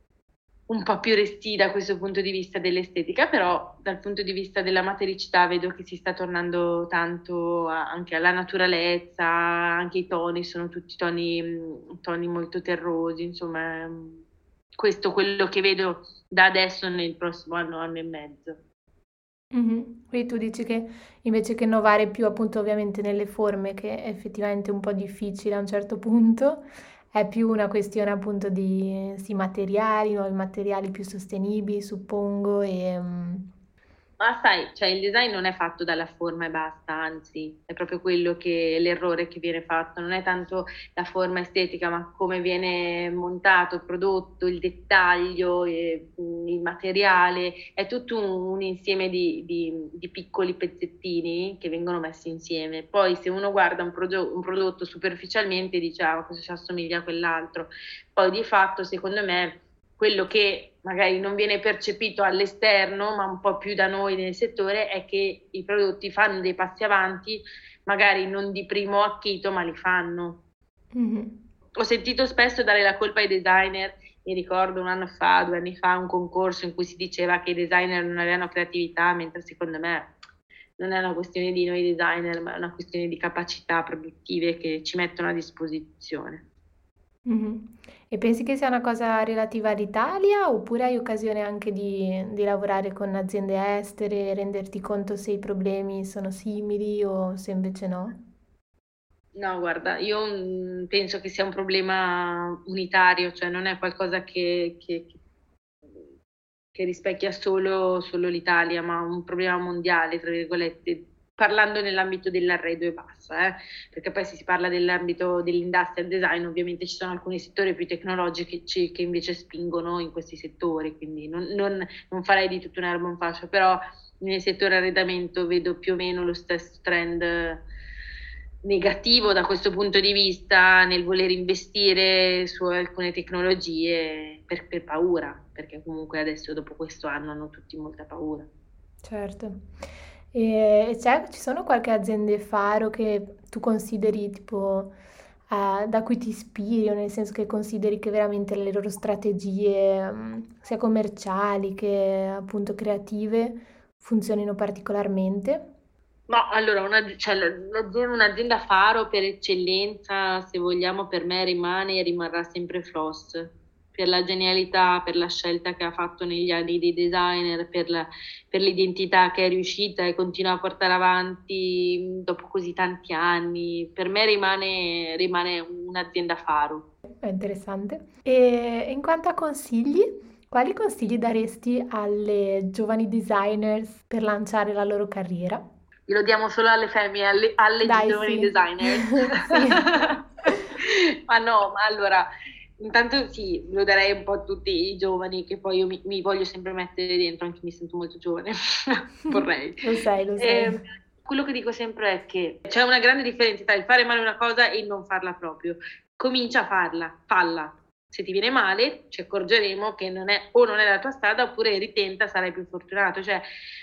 un po' più resti da questo punto di vista dell'estetica, però dal punto di vista della matericità vedo che si sta tornando tanto anche alla naturalezza, anche i toni sono tutti toni, mm, toni molto terrosi, insomma questo è quello che vedo da adesso nel prossimo anno, anno e mezzo. Mm-hmm. Quindi tu dici che invece che innovare più appunto ovviamente nelle forme, che è effettivamente un po' difficile a un certo punto, è più una questione appunto di sì, materiali, nuovi materiali più sostenibili, suppongo, e, mm, ma sai, cioè il design non è fatto dalla forma e basta, anzi, è proprio quello che l'errore che viene fatto, non è tanto la forma estetica, ma come viene montato, prodotto, il dettaglio, mm, il materiale, è tutto un, un insieme di, di, di, piccoli pezzettini che vengono messi insieme. Poi se uno guarda un, pro- un prodotto superficialmente dice ah, questo si assomiglia a quell'altro, poi di fatto secondo me quello che magari non viene percepito all'esterno, ma un po' più da noi nel settore, è che i prodotti fanno dei passi avanti, magari non di primo acchito, ma li fanno. Mm-hmm. Ho sentito spesso dare la colpa ai designer, mi ricordo un anno fa, due anni fa, un concorso in cui si diceva che i designer non avevano creatività, mentre secondo me non è una questione di noi designer, ma è una questione di capacità produttive che ci mettono a disposizione. Mm-hmm. E pensi che sia una cosa relativa all'Italia oppure hai occasione anche di, di lavorare con aziende estere renderti conto se i problemi sono simili o se invece no? No, guarda, io mm, penso che sia un problema unitario, cioè non è qualcosa che, che, che rispecchia solo, solo l'Italia, ma un problema mondiale, tra virgolette, parlando nell'ambito dell'arredo e basta, eh? perché poi se si parla dell'ambito dell'industrial design ovviamente ci sono alcuni settori più tecnologici che invece spingono in questi settori, quindi non, non, non farei di tutto un'erba un fascio, però nel settore arredamento vedo più o meno lo stesso trend negativo da questo punto di vista nel voler investire su alcune tecnologie per, per paura, perché comunque adesso dopo questo anno hanno tutti molta paura. Certo. E ci sono qualche aziende faro che tu consideri tipo eh, da cui ti ispiri o nel senso che consideri che veramente le loro strategie, mm, sia commerciali che appunto creative, funzionino particolarmente? Ma allora, una, cioè, un'azienda faro per eccellenza, se vogliamo, per me rimane e rimarrà sempre Floss per la genialità, per la scelta che ha fatto negli anni di designer, per, la, per l'identità che è riuscita e continua a portare avanti dopo così tanti anni. Per me rimane, rimane un'azienda faro. È interessante. E in quanto a consigli, quali consigli daresti alle giovani designers per lanciare la loro carriera? Glielo diamo solo alle femmine, alle, alle Dai, giovani sì. designer. ma no, ma allora Intanto sì, lo darei un po' a tutti i giovani che poi io mi, mi voglio sempre mettere dentro, anche mi sento molto giovane, vorrei. lo sai, lo sai. Eh, quello che dico sempre è che c'è una grande differenza tra il fare male una cosa e il non farla proprio. Comincia a farla, falla. Se ti viene male, ci accorgeremo che non è, o non è la tua strada oppure ritenta, sarai più fortunato. Cioè,